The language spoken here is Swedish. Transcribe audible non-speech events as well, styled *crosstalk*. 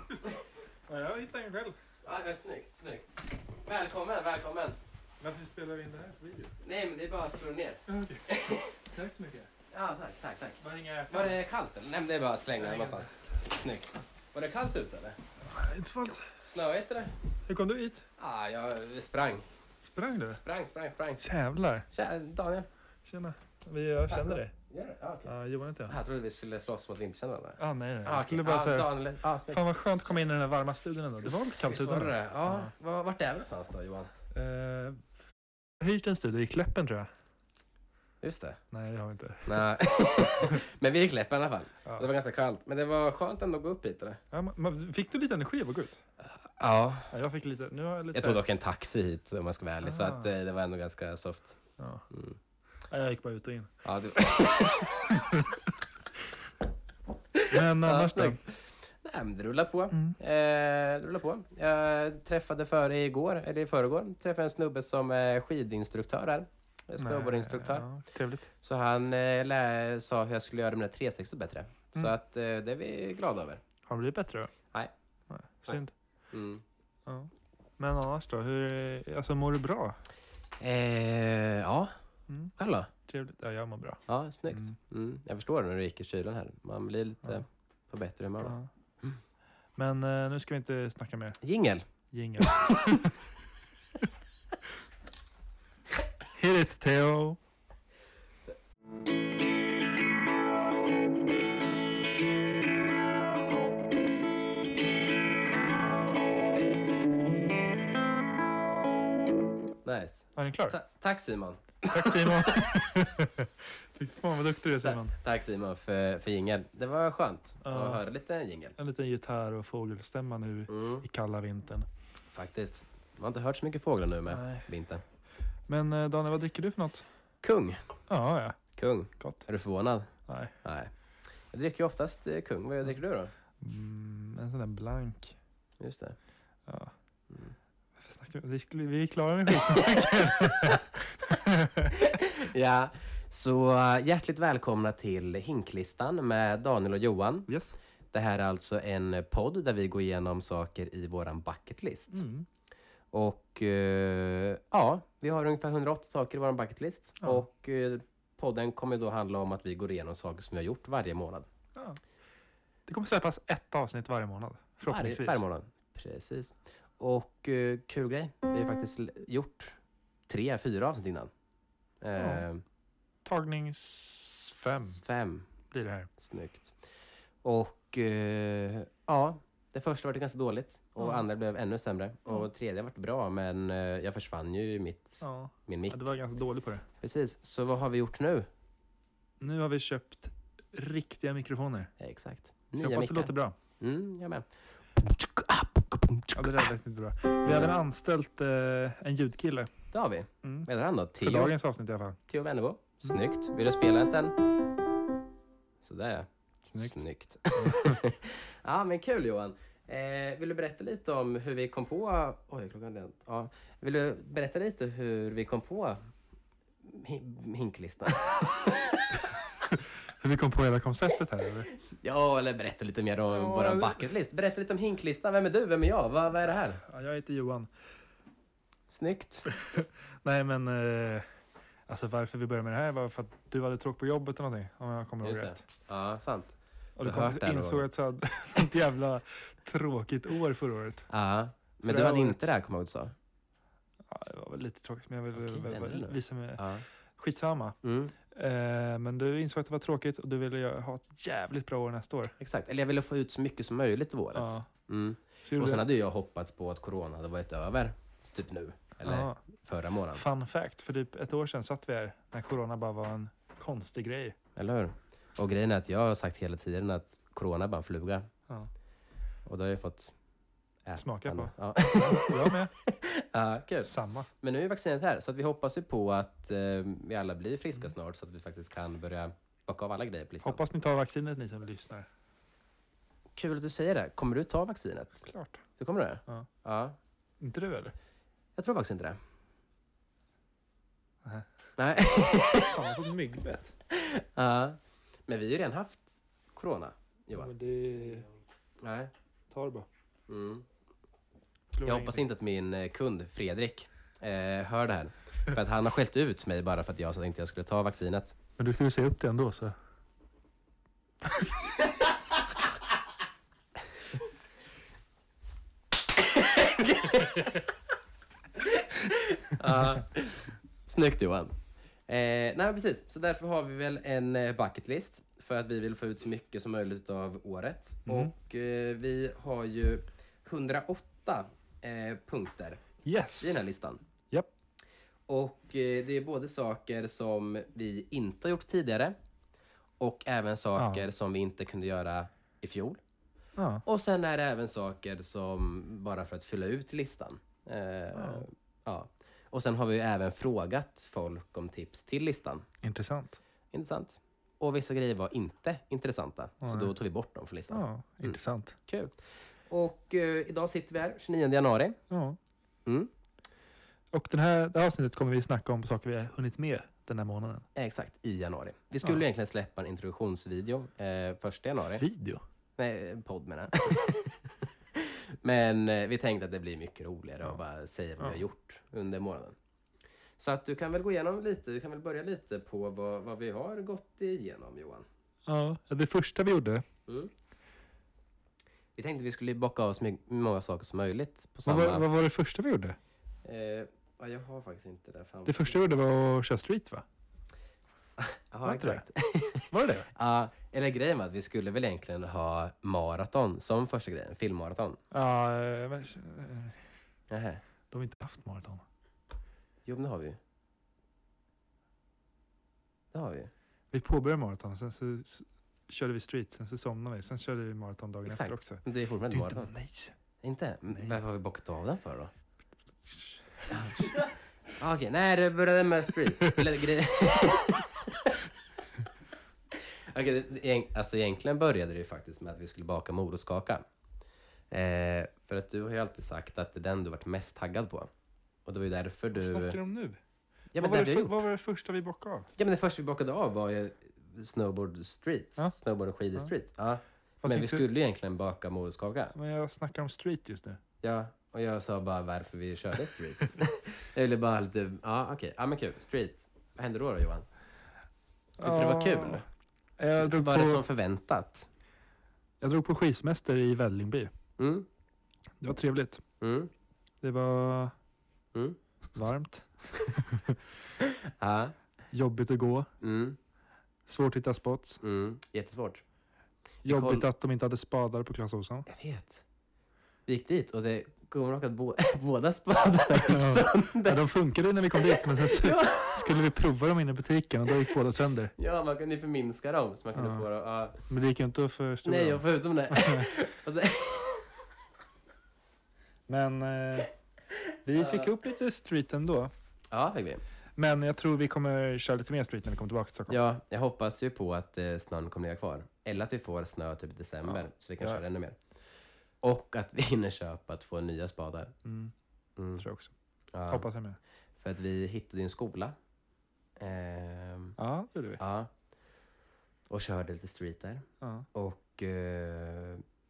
Ja, jag hittade en själv. Ja, Ah, det var snyggt, snyggt. Välkommen, välkommen. Varför spelar vi in det här på video? Nej, men det är bara att slå ner. Okej. Tack så mycket. Ja, tack, tack, tack. Var hänger jag? Var det kallt eller? Nej, men det är bara att slänga den någonstans. Snyggt. Var det kallt ute eller? Inte fallet. Snöigt eller? Hur kom du hit? Ja, Ah, jag sprang. Sprang du? Sprang, sprang, sprang. Jävlar. Tja, Daniel. Tjena. Vi, jag känner dig. Gör det? Ja, okej. Ja, Johan heter jag. Jag trodde vi skulle slåss mot vinterkännarna. Ah, nej, nej. Ah, Jag skulle bara säga... Daniel. Ja, snyggt. Fan vad skönt att komma in i den här varma studion ändå. Det var inte kallt Visst var ute. det det? Ja. var- Vart är vi någonstans då, Johan? Eh, jag har hyrt en studio i Kläppen tror jag. Just det. Nej, jag har inte. Nej. *laughs* men vi gick läpp i alla fall. Ja. Det var ganska kallt. Men det var skönt ändå att gå upp hit eller? Ja, man- man, fick du lite energi av att gå ut? Ja. Ja, jag fick lite. Nu har jag lite... Jag tog dock en taxi hit om jag ska vara ärlig, så Ah. att, eh, det var ändå ganska soft. Ja. Mm. Ja, jag gick bara ut och *laughs* in. Ja, det... Men annars då? snyggt. Nej, men det rullar på. Eh, det rullar på. Jag träffade före igår, eller i förrgår, träffade en snubbe som är skidinstruktör här. Eh, Snowboardinstruktör. Nej, ja, trevligt. Så han eh, lä- sa hur jag skulle göra mina 360 bättre. Så Mm. att eh, det är vi glada över. Har det blivit bättre då? Nej. Nej, synd. Mm. Ja. Men annars då? Hur, alltså mår du bra? Eh, ja, Mm. själv då? Trevligt. Ja, jag mår bra. Ja, snyggt. Mm. Mm. Jag förstår det när du gick i kylan här. Man blir lite Ja. på bättre humör. då. Ja. Mm. Men eh, nu ska vi inte snacka mer Jingel! *laughs* jingel. Hit it Theo! Nice. Var den klar? Ta- tack Simon! Tack Simon! *laughs* Fy fan vad duktig du är Simon. Tack Simon för, för jingel. Det var skönt Ja. att höra lite jingel. En liten gitarr och fågelstämma nu Mm, i kalla vintern. faktiskt. Man har inte hört så mycket fåglar nu med Nej. vintern. Men eh, Daniel, vad dricker du för något? Kung! Ja, ja. Kung. Gott. Är du förvånad? Nej. Nej. Jag dricker ju oftast eh, kung. Vad dricker du då? Mm, en sån där blank. Just det. Ja. Mm. Varför snackar vi? Vi skulle- Vi är klara med skitsnacket. Ja, så eh, hjärtligt välkomna till Hinklistan med Daniel och Johan. yes. Det här är alltså en podd där vi går igenom saker i våran bucketlist. Mm. Och eh, ja, vi har ungefär 180 saker i vår bucketlist. Ja. Och eh, podden kommer då handla om att vi går igenom saker som vi har gjort varje månad. Ja. Det kommer släppas ett avsnitt varje månad. Varje, Förhoppningsvis. varje månad. Precis. Och eh, kul grej, vi har ju faktiskt l- gjort tre, fyra avsnitt innan. Eh, Ja. Tagning s- fem Fem. blir det här. Snyggt. Och eh, ja, det första var det ganska dåligt. Och Ja. andra blev ännu sämre. Och tredje vart bra, men eh, jag försvann ju i mitt, Ja. min mick. ja, du var ganska dålig på det. Precis, så vad har vi gjort nu? Nu har vi köpt riktiga mikrofoner. Ja, Exakt. Så Nya jag hoppas mickar. det låter bra. Mm, jag med. Ja, det där lät inte bra. Vi hade anställt eh, en ljudkille. Det har vi. Mm. Vad heter han då? För Theo, dagens avsnitt i alla fall. Theo Wennerbo. Snyggt. Vill du spela inte än? Sådär ja. Snyggt. Snyggt. *laughs* ja, men kul Johan. Eh, vill du berätta lite om hur vi kom på... Oj, klockan är redan... Ja. Vill du berätta lite hur vi kom på hin- hinklistan? *laughs* Hur vi kom på hela konceptet här. Eller? ja, eller berätta lite mer om Ja, våran eller- bucketlist. Berätta lite om hinklistan. Vem är du? Vem är jag? Vad, vad är det här? Ja, jag heter Johan. *laughs* Snyggt. Nej, men... Eh, alltså varför vi började med det här var för att du hade tråk på jobbet eller någonting. Om jag kommer ihåg Just rätt. det. Ja, sant. Och du Jag har hört det kom, här insåg någon att jag hade sånt *laughs* jävla tråkigt år förra året. Ja. det Men du här hade året- inte det här, kommer jag ihåg att du sa? Ja, det var väl lite tråkigt, men jag ville väl, Okej, vad är det väl, då? visa mig. Ja. Skitsamma. Mm, Eh, men du insåg att det var tråkigt och du ville göra- ha ett jävligt bra år nästa år. exakt. Eller jag ville få ut så mycket som möjligt av året. Ja. Mm. Så gjorde Och sen jag- hade ju jag hoppats på att corona hade varit över. Typ nu. Eller ja. förra månaden. Fun fact, för typ ett år sedan satt vi här när corona bara var en konstig grej. Eller hur? Och grejen är att jag har sagt hela tiden att corona är bara en fluga. Ja. Och det har jag fått... äta Smaka den. på. Ja. Jag med. *laughs* ja, kul. Samma. Men nu är vaccinet här, så att vi hoppas ju på att eh, vi alla blir friska snart så att vi faktiskt kan börja bocka av alla grejer på listan. Mm. Hoppas ni tar vaccinet ni som lyssnar. Kul att du säger det. Kommer du ta vaccinet? Klart. Du kommer det? Ja. ja. Inte du eller? Jag tror faktiskt inte det. Nej. *laughs* Nej. Fan, jag har fått myggbett. Ja. Men vi har ju redan haft corona. Ja, Johan? men det Nej. tar det bara. Mm. Förlora Jag hoppas ingenting. inte att min eh, kund Fredrik eh, hör det här. För att han har skällt ut mig bara för att jag sa att inte jag skulle ta vaccinet. Men du skulle se upp det ändå så. Uh. *laughs* Snyggt Johan. Eh, nej men precis, så därför har vi väl en eh, bucket list. För att vi vill få ut så mycket som möjligt av året. Mm. Och eh, vi har ju 108 eh, punkter i Yes! den här listan. Japp. Och eh, det är både saker som vi inte har gjort tidigare och även saker som vi inte kunde göra i fjol. Ja. Och sen är det även saker som bara för att fylla ut listan. Eh, ja. Och sen har vi ju även frågat folk om tips till listan. Intressant. Intressant. Och vissa grejer var inte intressanta, så Nej. då tog vi bort dem från listan. Ja, intressant. Kul. Och eh, idag sitter vi här 29 januari. Ja. Mm. Och den här, det här avsnittet kommer vi snacka om saker vi har hunnit med den här månaden. Exakt, i januari. Vi skulle Ja. egentligen släppa en introduktionsvideo eh, första januari. Video. Nej, eh, podd menar jag. *laughs* Men eh, vi tänkte att det blir mycket roligare att Ja. bara säga vad Ja. vi har gjort under månaden. Så att du kan väl gå igenom lite, du kan väl börja lite på vad, vad vi har gått igenom Johan. Ja, det första vi gjorde, Vi tänkte vi skulle bocka av så my- många saker som möjligt på vad samma... var, vad var det första vi gjorde? Eh, ja, jag har faktiskt inte det framför Det första vi gjorde var att köra street va? Jaha, var inte det? exakt. Var det det? Ja, eller grejen var att vi skulle väl egentligen ha maraton som första grejen, filmmaraton. Ja, eh, men, eh, Nähä. de har inte haft maraton. Jo, men det har vi ju. Det har vi ju. Vi påbörjade maraton, sen så s- körde vi street, sen så somnade vi, sen körde vi maraton dagen Exakt. efter också. Men det är Det fortfarande är maraton. inte, nej. Inte? Men Nej. Varför har vi bockat av den för då? Ah, Okej, nej det började med street. Eller grej- *laughs* Okej, det- det- egent- alltså egentligen började det ju faktiskt med att vi skulle baka morotskaka. Eh, för att du har ju alltid sagt att det är den du varit mest taggad på. Och det var ju därför du... Vad snackar du om nu? Ja men, vad, var det det vi för, gjort. vad var det första vi bockade av? ja men det första vi bakade av var ju snowboard street. Ja. Snowboard och skidor Ja. street. Ja. Vad Men vi tänkte- skulle ju egentligen baka morotskaka. Men jag snackar om street just nu. Ja, och jag sa bara varför vi körde street. *laughs* jag ville bara ha lite, ja okej, ja men kul, street. Vad hände då, då Johan? Tyckte det var kul? Jag drog, var det som på, förväntat? jag drog på skidsemester i Vällingby. Mm, Det var trevligt. mm, Det var mm. varmt, Ja, jobbigt att gå, mm, svårt att hitta spots, mm. Jättesvårt. jobbigt koll- att de inte hade spadar på Clas Ohlson. Jag vet. Vi gick dit och det kom ihåg att bo, *laughs* båda spadarna gick Ja, sönder. de funkade när vi kom dit, men sen så Ja. skulle vi prova dem inne i butiken och då gick båda sönder. Ja, man kunde ju förminska dem så man kunde Ja. få dem, ja. Men det gick ju inte att förstora Nej, Alltså- dem. *laughs* och förutom det. och så, Men eh, vi fick Ja. upp lite street ändå. ja, fick vi. Men jag tror vi kommer köra lite mer street när vi kommer tillbaka till Stockholm. Ja, jag hoppas ju på att eh, snön kommer ligga kvar. Eller att vi får snö typ i december, Ja. så vi kan Ja. köra ännu mer. Och att vi *laughs* hinner köpa två nya spadar. Mm, Mm. tror jag också. Ja, Hoppas jag med. för att vi hittade ju en skola. Ehm, Ja, det gjorde vi. ja. Och körde lite street där. Ja. Och eh,